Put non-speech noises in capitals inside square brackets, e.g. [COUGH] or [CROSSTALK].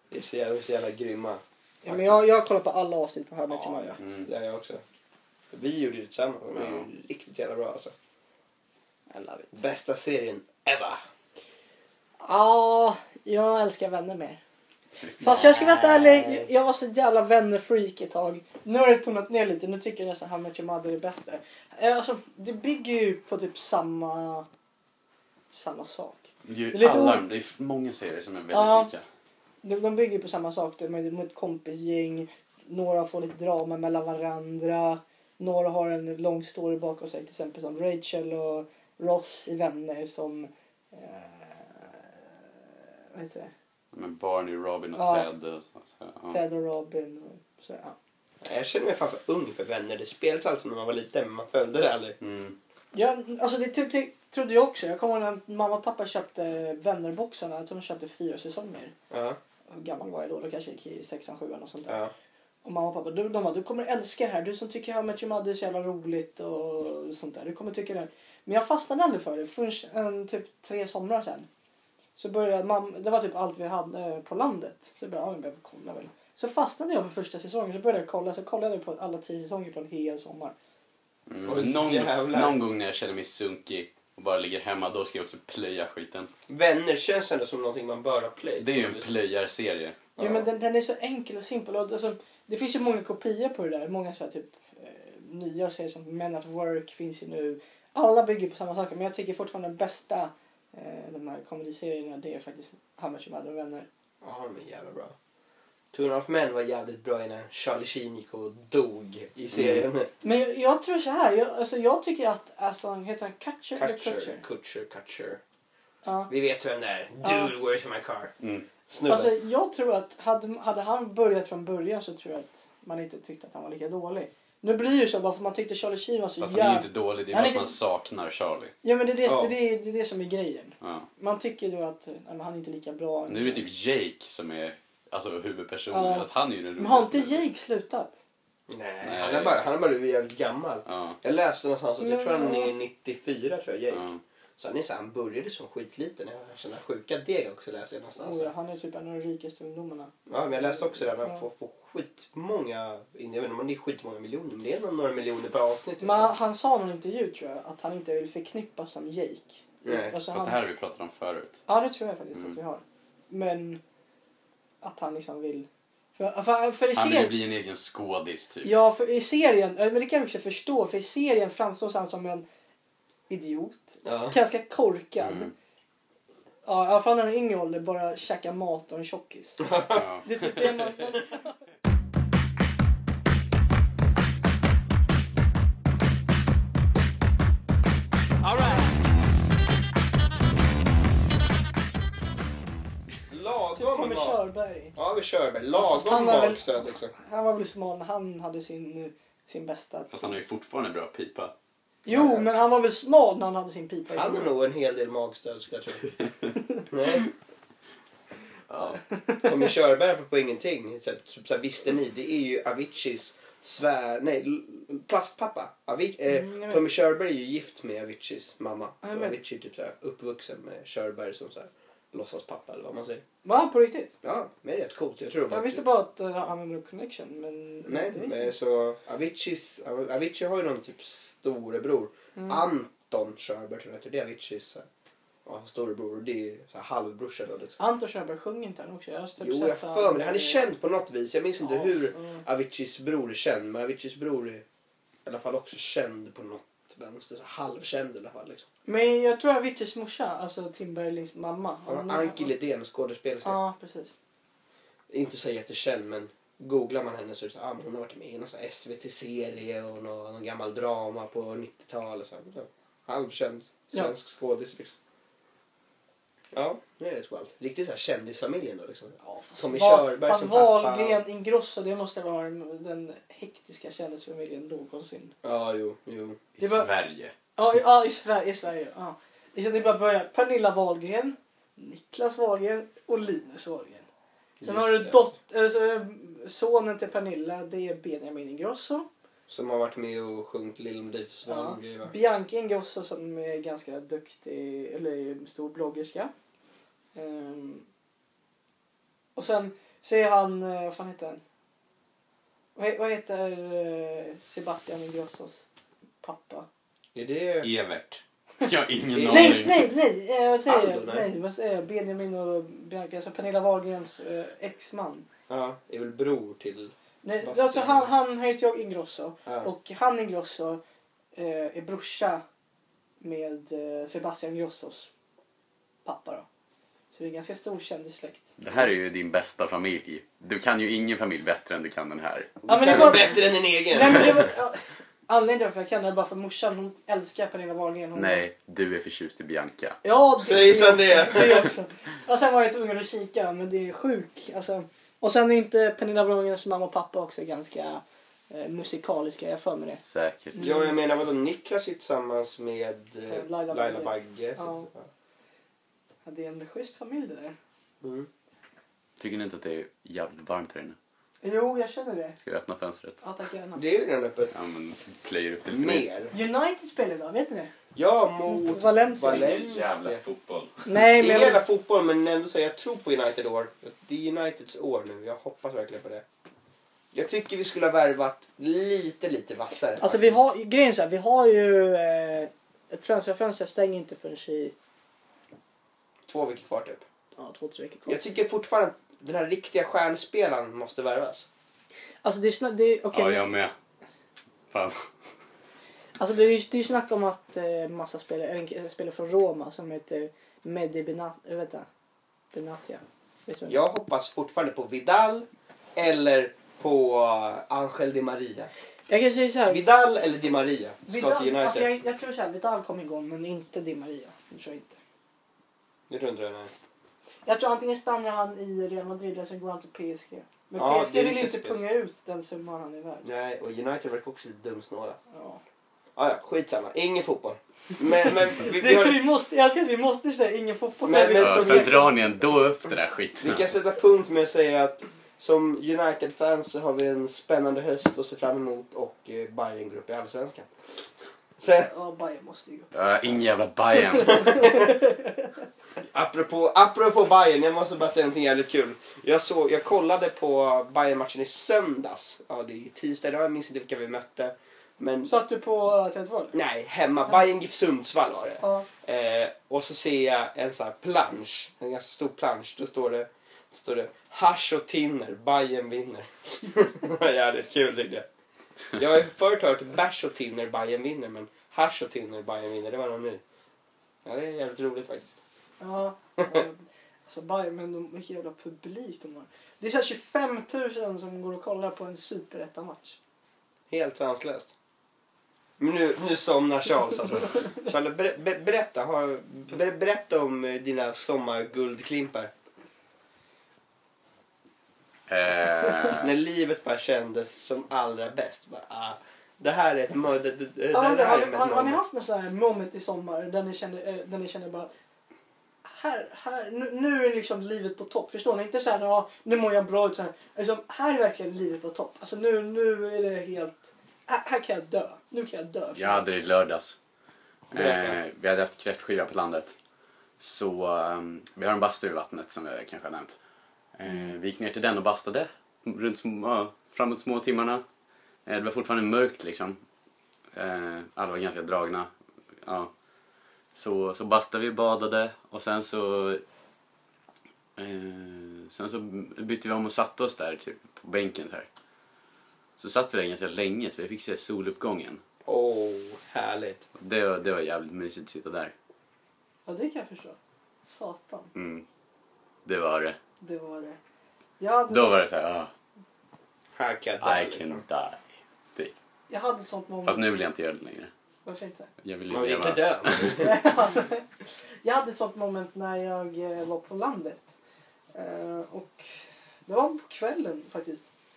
Det är så jävla, så jävla grymma. Ja, men jag, jag kollar på alla avsnitt på How I Met Your Ja, ja. Mother. Mm. Det är jag också. Vi gjorde det tillsammans. Det var ju Ja. riktigt jävla bra alltså. I love it. Bästa serien ever. Ja, jag älskar vänner mer. Fast jag ska vara helt ärlig, jag var så jävla vänner-freak ett tag. Nu har det tonat ner lite, nu tycker jag nästan How Much Your Mother är bättre. Eh, Alltså, det bygger ju på typ samma, samma sak. Det är Det är ju lite alla, o- det är många serier som är väldigt Ja. lika. De, de bygger ju på samma sak, de är mot kompisgäng, några får lite drama mellan varandra, några har en lång story bakom sig, till exempel som Rachel och Ross i Vänner som... Eh, vad heter det? Men Barney, Robin och Ja. Ted. Och så, så, ja. Ted och Robin och sådär. ja. Jag känner mig fan för ung för vänner. Det spelades alltid när man var liten men man följde det aldrig. Mm. Ja, alltså det ty- ty- trodde jag också. Jag kommer ihåg när mamma och pappa köpte Vännerboxarna. Jag tror de köpte fyra säsonger. Ja, Hur gammal var jag då? Då kanske jag gick i sexan, sjuan och sånt där. ja. Och mamma och pappa, du, de bara, du kommer älska det här. Du som tycker How I Met Your Mother är så jävla roligt och sånt där. Du kommer tycka det här. Men jag fastnade aldrig för det förrän en, typ tre somrar sen. Så började mamma, det var typ allt vi hade på landet. Så började jag, ja, men jag kolla väl. Så fastnade jag för första säsongen. Så började jag kolla. Så kollade jag på alla tio säsonger på en hel sommar. Mm. Oj, någon, jävlar. någon gång när jag känner mig sunkig och bara ligger hemma, då ska jag också plöja skiten. Vänner känns ändå som någonting man bör ha play. Det är ju en plöjarserie. Ja, men den, den är så enkel och simpel. Och alltså, det finns ju många kopior på det där. Många så här, typ eh, nya serier som Men at Work finns ju nu. Alla bygger på samma saker men jag tycker fortfarande den bästa eh, de här komediserierna det är faktiskt How much you Mother och vänner. Ja, de är jävla bra. Two and a half men var jävligt bra innan Charlie Sheen gick och dog i serien. Mm. [LAUGHS] Men jag, jag tror så här. Jag, alltså, jag tycker att Aston heter han Kutcher eller Kutcher, Kutcher? Kutcher, Kutcher. Ja. Vi vet vem det är. Dude, where's my car? Mm. Snubben. Alltså, jag tror att hade, hade han börjat från början så tror jag att man inte tyckte att han var lika dålig. Nu blir det ju så bara för man tyckte Charlie Sheen var så Fast han är ju jävla... inte dålig, det är Han bara är att man inte- saknar Charlie. Ja men det är det, Ja. det, är, det är det som är grejen. Ja. Man tycker då att nej, men han är inte lika bra. Nu är det typ Jake som är alltså, huvudpersonen. Ja. Alltså, han är ju den Men har inte roligaste. Jake slutat? Nej, Nej. han är bara, han är bara blivit jävligt gammal. Ja. Jag läste någonstans att jag tror han är Men- 94 tror jag, Jake. Ja. Så han är så här, han började som skitliten. Jag känner sjuka deg också läste jag någonstans. Oh, ja, han är typ en av de rikaste ungdomarna. Ja, men jag läste också det. här, Ja. Man får, får skitmånga, jag vet inte om det är skitmånga miljoner, men det är nog några miljoner per avsnitt. Men han sa i någon intervju tror jag att han inte vill förknippas som Jake. Nej. Alltså, Fast det han... här har vi pratat om förut. Ja det tror jag faktiskt Mm. att vi har. Men att han liksom vill... För, för, för i Han ville serien... bli en egen skådis typ. Ja, för i serien, eh, men det kan jag också förstå, för i serien framstås han som en idiot. typ. Ja. Ganska korkad. Mm. Ja, i alla fall när han är yngre ålder bara käka mat och en tjockis. Ja. Det är typ det man... man- Typ Lagom Tommy mat. Körberg. Ja, vi kör med Fast han lagom har väl- magsöt liksom. Han var väl smal när han hade sin, sin bästa... Fast han har ju fortfarande bra pipa. Jo, men han var väl smal när han hade sin pipa i Han har munnen. nog en hel del magstöd ska jag [LAUGHS] tro. Nej, Ja. Tommy Körberg på, på ingenting. Så, typ så, så, visste ni, det är ju Aviciis svär... Nej, l- plastpappa. Avi, eh, Mm, jag vet. Tommy Körberg är ju gift med Aviciis mamma. Ja, Så jag vet. Avicii är typ så här, uppvuxen med Körberg som så här, låtsaspappa eller vad man säger. Var han på riktigt? Ja, men det är rätt coolt. Jag tror det var Jag typ- visste bara att eh, han hade en connection, men... Nej, inte visste. men så Aviciis, Av- Avicii har ju någon typ storebror. Mm. Ah. Anton Körberg tror jag heter. Det är Aviciis eh, ja, storebror. Och Det är så här halvbrorsa då liksom. Anton Körberg sjunger inte han också? Jag har typ Jo, sett jag har för mig det. Han är känd på något vis. Jag minns inte Ja, hur mm. Aviciis bror är känd. Men Aviciis bror är i alla fall också känd på något vänster. Så halvkänd i alla fall. Liksom. Men jag tror Aviciis morsa, alltså Tim Berglings mamma. Han har Anki Lidén, skådespelerska. Ja, precis. Inte så jättekänd men googlar man henne så är det så här, ah, men hon har varit med i någon så här SVT-serie och någon, någon gammal drama på 90-talet. Så här. Så Halvkänd svensk skådis liksom. Ja, det är rätt coolt. Riktigt så här kändisfamiljen då liksom. Ja, fast Tommy Val- Körberg fast som Wahlgren, pappa. Ingrosso, det måste vara den, den hektiska kändisfamiljen någonsin. Ja, jo, jo. I Det var- Sverige. Ja, i, ja, i Sverige. I Sverige ja. Liksom det är bara att börja. Pernilla Wahlgren, Niklas Wahlgren och Linus Wahlgren. Sen Just har du det. dot, äh, sonen till Pernilla, det är Benjamin Ingrosso. Som har varit med och sjungit Lill Melodifestivalen Ja. och grejer va? Bianca Ingrosso som är ganska duktig, eller stor bloggerska. Ehm, och sen så är han, eh, vad fan heter han? Vad, he- vad heter eh, Sebastian Ingrossos pappa? Är det... Evert. Jag har ingen Nej, Nej, aning. nej, nej! Eh, vad säger Aldo, jag? nej. Nej, vad säger jag? Benjamin och Bianca, alltså Pernilla Wahlgrens eh, exman. Ja, är väl bror till... Nej, Sebastian. alltså han, han heter jag Ingrosso Ja. och han Ingrosso eh, är brorsa med eh, Sebastian Grossos pappa då. Så det är en ganska stor kändissläkt. Det här är ju din bästa familj. Du kan ju ingen familj bättre än du kan den här. Ja, men kan det var- vara bättre än din egen. Nej men det var... ja, Anledningen till varför jag kan det är bara för morsan hon älskar Pernilla Wahlgren. Hon Nej, du är förtjust i Bianca. Ja, det, Säg som det är. det också. Och sen var jag tvungen att kika men det är sjuk. Alltså. Och sen är inte Pernilla Wahlgrens mamma och pappa också ganska eh, musikaliska, jag har för mig det. Säkert. Ja, jag menar vadå? Niklas är tillsammans med eh, Eh, Laila Laila Bagge. Bagge. typ. Ja. Så, ja. Ja, det är en schysst familj det där. Mm. Tycker ni inte att det är jävligt varmt här inne? Jo, jag känner det. Ska vi öppna fönstret? Ja, tack gärna. Det är ju redan öppet. Ja, men plöjer upp det lite mer. Mer. United spelar idag, vet ni det? Ja, mot Valencia. Valencia. fotboll. Nej, Det är men... hela fotboll, men ändå så jag tror på United år. Det är Uniteds år nu. Jag hoppas verkligen på det. Jag tycker vi skulle ha värvat lite, lite vassare. Alltså, vi har, grejen är så här, vi har ju... Eh, ett transferfönster stänger inte förrän i Två veckor kvar typ. ja, två, tre veckor kvar. Jag tycker fortfarande att den här riktiga stjärnspelaren måste värvas. Alltså, det är, sna- det är, okej, Ja, jag med. Fan. alltså, det är, ju- det är ju snack om att eh, massa spelare, eller en k- spelare från Roma som heter Medi Benat, äh, vänta, Benatia. Vet du vem det är? Jag hoppas fortfarande på Vidal eller på eh, Angel Di Maria. Jag kan säga så här. Vidal eller Di Maria ska Vidal, till United. alltså, jag, jag tror så här, Vidal kommer igång men inte Di Maria. Jag tror jag inte. Det tror inte jag. nej. Jag tror antingen stannar han i Real Madrid eller så går han till PSG. Men Ja, PSG det är vill lite inte spec- punga ut den summan han är värd. Nej, och United verkar också lite dumsnåla. Ja. Ah, ja, skitsamma. Ingen fotboll. Men, men vi, vi, Det, har, vi måste, jag älskar att vi måste säga ingen fotboll. Men- vi, men- Ja, som sen jag- drar ni ändå upp den där vi skiten. kan sätta punkt med att säga att som United-fans så har vi en spännande höst att se fram emot och eh, Bayern-grupp i Allsvenskan. Sen, ja, Bayern måste ju gå. Ja, ingen jävla Bayern. apropå, apropå Bayern, jag måste bara säga någonting jävligt kul. Jag, såg, jag kollade på Bayern-matchen i söndags. Ja, det är ju tisdag idag, jag minns inte vilka vi mötte. Men Satt du på eh, Tele2 eller? nej, hemma. Bajen GIF Sundsvall var det. Ja. Eh, och så ser jag en sån här plansch, en ganska stor plansch. Då står det, står det hasch och tinner, Bajen [LAUGHS] vinner. Det var Jävligt kul tyckte jag. Jag har ju förut hört bärs och tinner, Bajen vinner. Men hasch och tinner, Bajen vinner, det var någon ny. Ja, det är jävligt roligt faktiskt. Ja. eh, Alltså Bayern, men de, vilken jävla publik de har. Det är så här 25 000 som går och kollar på en superettamatch. Helt sanslöst. Men nu, nu somnar Charles alltså. Charles, ber, ber, berätta, har, ber, berätta om eh, dina sommarguldklimpar. Eh, När livet bara kändes som allra bäst. Bara, ah, det här är ett mörd... Det, det, det Ja, men, här har, är ni- ett har, har ni moment. haft något sån här moment i sommar där ni kände, eh, där ni kände bara här, här, nu, nu är liksom livet på topp. Förstår ni? Inte så här, ja, nu mår jag bra. Utan liksom, här är verkligen livet på topp. Alltså nu, nu är det helt, här, här kan jag dö. Nu kan jag dö. jag hade det i lördags. Eh, Berätta. vi hade haft kräftskiva på landet. Så ehm, vi har en bastu i vattnet som jag kanske har nämnt. Eh, vi gick ner till den och bastade runt små, ja, framåt små timmarna. Eh, det var fortfarande mörkt liksom. Eh, alla var ganska dragna. Ja. Så, så bastade vi, badade och sen så eh, sen så bytte vi om och satte oss där typ, på bänken så här. Så satt vi där ganska länge så vi fick se soluppgången. Åh, härligt. Det var, det var jävligt mysigt att sitta där. Ja, det kan jag förstå. Satan, Mm. Det var det. det var det. Jag hade, Då var det såhär, Här kan jag ah, dö, I can liksom. die. jag hade ett sånt moment. Fast nu vill jag inte göra det längre. Varför inte? Jag vill ju Man vill leva. inte [LAUGHS] dö. jag hade ett sånt moment när jag eh, var på landet. Eh, och det var på kvällen faktiskt.